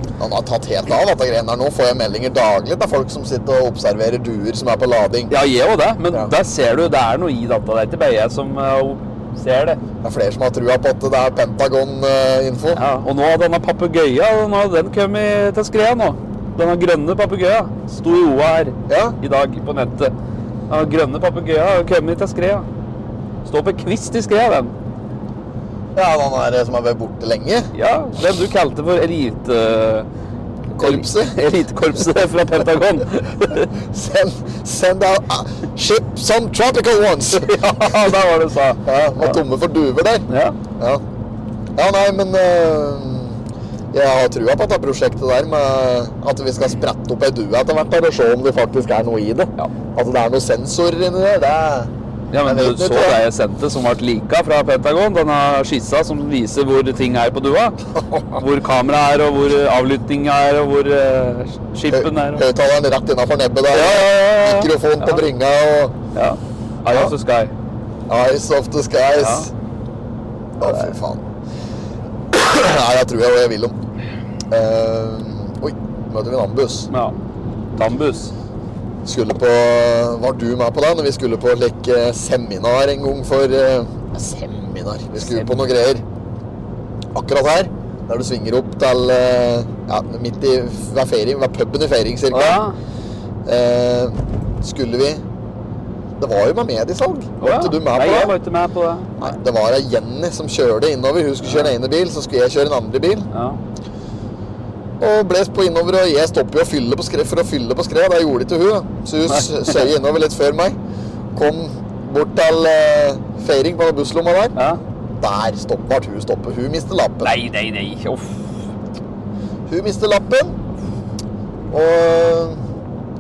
Han har tatt helt av, dette greiene her nå. Får jeg meldinger daglig av folk som sitter og observerer duer som er på lading. Ja, jeg òg det, men Ja. der ser du det er noe i data. Det er ikke bare jeg som eh, ser det. Det er flere som har trua på at det er eh, Pentagon-info. Ja, og nå har denne papegøyen den har- den kommet til skred nå. Denne grønne papegøyen sto i OA her Ja. i dag på nettet. Den grønne papegøyen har kommet til skred. Står på kvist i skred, den. ja, han er eh, som har vært borte lenge. Ja, den du kalte for elite... Korpset. Elitekorpset fra Pentagon. Send, send out ah, ship some tropical ones! ja, der var det du sa. Ja, var tomme for duver der. Ja. Ja, ja nei, men eh, jeg har trua på dette prosjektet der med at vi skal sprette opp ei due etter hvert der, og se om det faktisk er noe i det. Ja. At det er noen sensorer inni der. Det er ja, men Jeg du vet så ikke. det jeg sendte som ble lika fra Pentagon. Denne skissa som viser hvor ting er på dua. Hvor kameraet er, og hvor eh, avlyttinga er, og hvor eh, skipen er. Og... Høyttaleren rett innafor nebbet der. Ja, ja, ja, ja. Mikrofon på Ja. bringa og Ja. Eye of the sky. Eyes of the skies. Å, fy faen. Nei, jeg tror jeg jeg vil om. Eh, oi, møter vi en annen buss. Ja. Tambus. Skulle på Var du med på det når vi skulle på like eh, seminar en gang for eh, Seminar. Vi skulle på noe greier akkurat her. Der du svinger opp til eh, ja, midt i ved feiring, ved puben i feiring Å, cirka. ja. Eh, skulle vi Det var jo med mediesalg. Å, Var ja. ikke du med Nei, jeg på var det? ikke med på det. Nei, det var ei Jenny som kjørte innover. Hun skulle kjøre den ene bil, så skulle jeg kjøre den andre bil. Ja. Og ble på innover, og jeg stopper jo å fylle på skred for å fylle på skred. Det gjorde ikke hun. da. Så hun Nei. s- søyer innover litt før meg. Kom bort til eh, feiring på busslomma der. ja. Der stopp, ble hun stoppet. Hun mister lappen. Nei, nei, nei. Uff. Hun mister lappen. Og